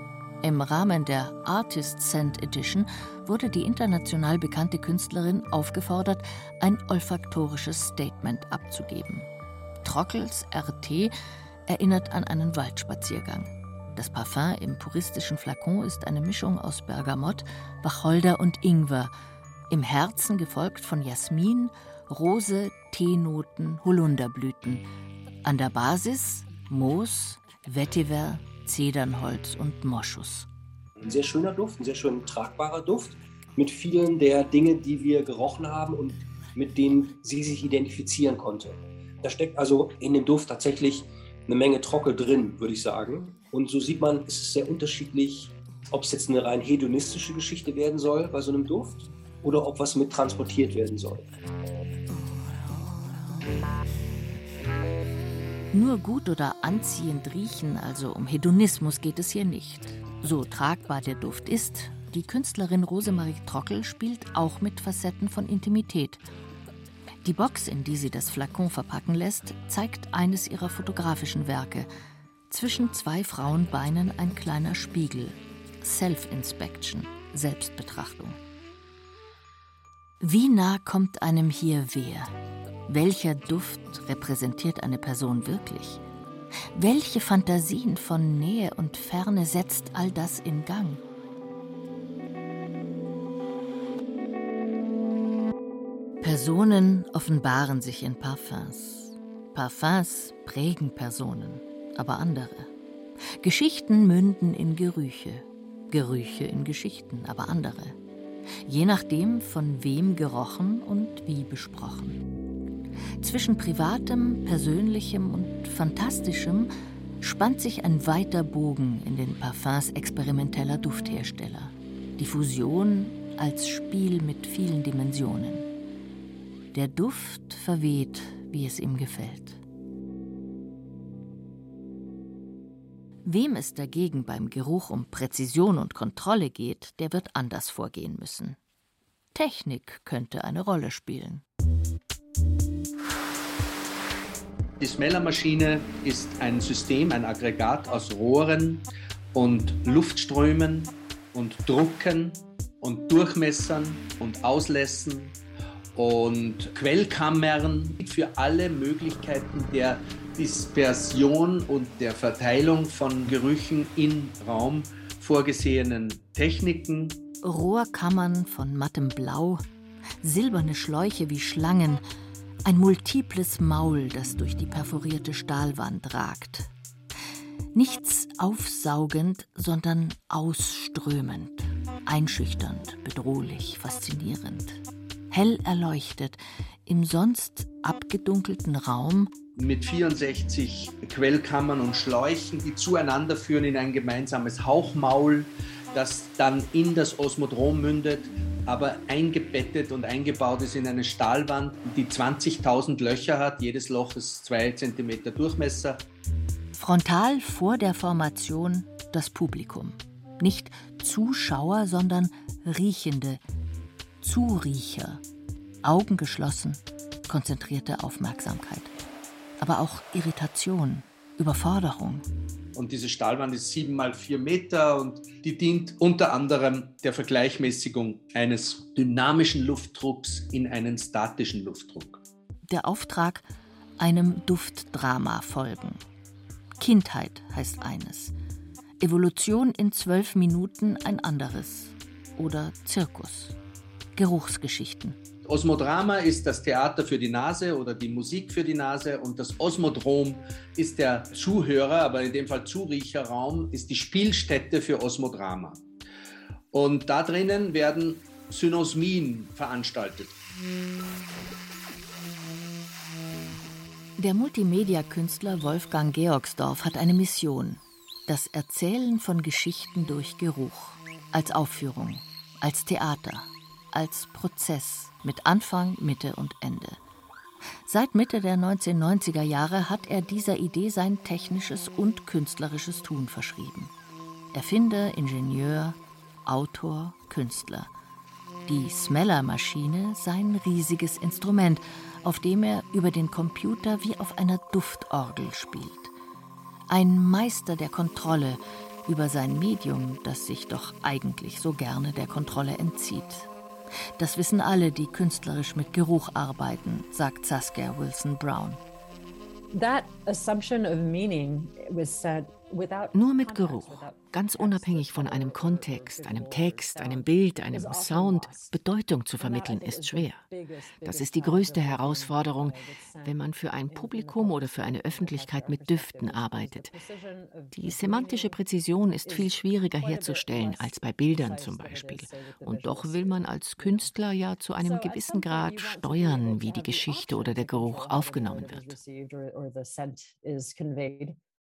Im Rahmen der Artist Send Edition wurde die international bekannte Künstlerin aufgefordert, ein olfaktorisches Statement abzugeben. Trockels RT erinnert an einen Waldspaziergang. Das Parfum im puristischen Flakon ist eine Mischung aus Bergamott, Wacholder und Ingwer, im Herzen gefolgt von Jasmin, Rose, Teenoten, Holunderblüten. An der Basis Moos, Vetiver, Zedernholz und Moschus. Ein sehr schöner Duft, ein sehr schön tragbarer Duft mit vielen der Dinge, die wir gerochen haben und mit denen sie sich identifizieren konnte. Da steckt also in dem Duft tatsächlich eine Menge Trockel drin, würde ich sagen. Und so sieht man, es ist sehr unterschiedlich, ob es jetzt eine rein hedonistische Geschichte werden soll bei so einem Duft oder ob was mit transportiert werden soll. Nur gut oder anziehend riechen, also um Hedonismus geht es hier nicht. So tragbar der Duft ist, die Künstlerin Rosemarie Trockel spielt auch mit Facetten von Intimität. Die Box, in die sie das Flakon verpacken lässt, zeigt eines ihrer fotografischen Werke. Zwischen zwei Frauenbeinen ein kleiner Spiegel. Self-Inspection, Selbstbetrachtung. Wie nah kommt einem hier wer? Welcher Duft repräsentiert eine Person wirklich? Welche Fantasien von Nähe und Ferne setzt all das in Gang? Personen offenbaren sich in Parfums. Parfums prägen Personen, aber andere. Geschichten münden in Gerüche, Gerüche in Geschichten, aber andere. Je nachdem, von wem gerochen und wie besprochen. Zwischen Privatem, Persönlichem und Fantastischem spannt sich ein weiter Bogen in den Parfums experimenteller Dufthersteller. Die Fusion als Spiel mit vielen Dimensionen. Der Duft verweht, wie es ihm gefällt. Wem es dagegen beim Geruch um Präzision und Kontrolle geht, der wird anders vorgehen müssen. Technik könnte eine Rolle spielen. Die Smellermaschine ist ein System, ein Aggregat aus Rohren und Luftströmen und Drucken und Durchmessern und Auslässen und Quellkammern für alle Möglichkeiten der Dispersion und der Verteilung von Gerüchen in Raum vorgesehenen Techniken. Rohrkammern von mattem Blau, silberne Schläuche wie Schlangen, ein multiples Maul, das durch die perforierte Stahlwand ragt. Nichts aufsaugend, sondern ausströmend, einschüchternd, bedrohlich, faszinierend. Hell erleuchtet, im sonst abgedunkelten Raum mit 64 Quellkammern und Schläuchen, die zueinander führen in ein gemeinsames Hauchmaul, das dann in das Osmodrom mündet, aber eingebettet und eingebaut ist in eine Stahlwand, die 20.000 Löcher hat. Jedes Loch ist zwei Zentimeter Durchmesser. Frontal vor der Formation das Publikum. Nicht Zuschauer, sondern Riechende, Zuriecher. Augen geschlossen, konzentrierte Aufmerksamkeit aber auch Irritation, Überforderung. Und diese Stahlwand ist sieben mal vier Meter und die dient unter anderem der Vergleichmäßigung eines dynamischen Luftdrucks in einen statischen Luftdruck. Der Auftrag, einem Duftdrama folgen. Kindheit heißt eines, Evolution in zwölf Minuten ein anderes oder Zirkus, Geruchsgeschichten. Osmodrama ist das Theater für die Nase oder die Musik für die Nase und das Osmodrom ist der Zuhörer, aber in dem Fall Zuriecherraum, ist die Spielstätte für Osmodrama. Und da drinnen werden Synosmien veranstaltet. Der Multimedia-Künstler Wolfgang Georgsdorf hat eine Mission. Das Erzählen von Geschichten durch Geruch. Als Aufführung, als Theater, als Prozess mit Anfang, Mitte und Ende. Seit Mitte der 1990er Jahre hat er dieser Idee sein technisches und künstlerisches Tun verschrieben. Erfinder, Ingenieur, Autor, Künstler. Die Smeller-Maschine sein riesiges Instrument, auf dem er über den Computer wie auf einer Duftorgel spielt. Ein Meister der Kontrolle über sein Medium, das sich doch eigentlich so gerne der Kontrolle entzieht. Das wissen alle, die künstlerisch mit Geruch arbeiten, sagt Saskia Wilson Brown. That assumption of meaning was said nur mit Geruch, ganz unabhängig von einem Kontext, einem Text, einem Bild, einem Sound, Bedeutung zu vermitteln, ist schwer. Das ist die größte Herausforderung, wenn man für ein Publikum oder für eine Öffentlichkeit mit Düften arbeitet. Die semantische Präzision ist viel schwieriger herzustellen als bei Bildern zum Beispiel. Und doch will man als Künstler ja zu einem gewissen Grad steuern, wie die Geschichte oder der Geruch aufgenommen wird.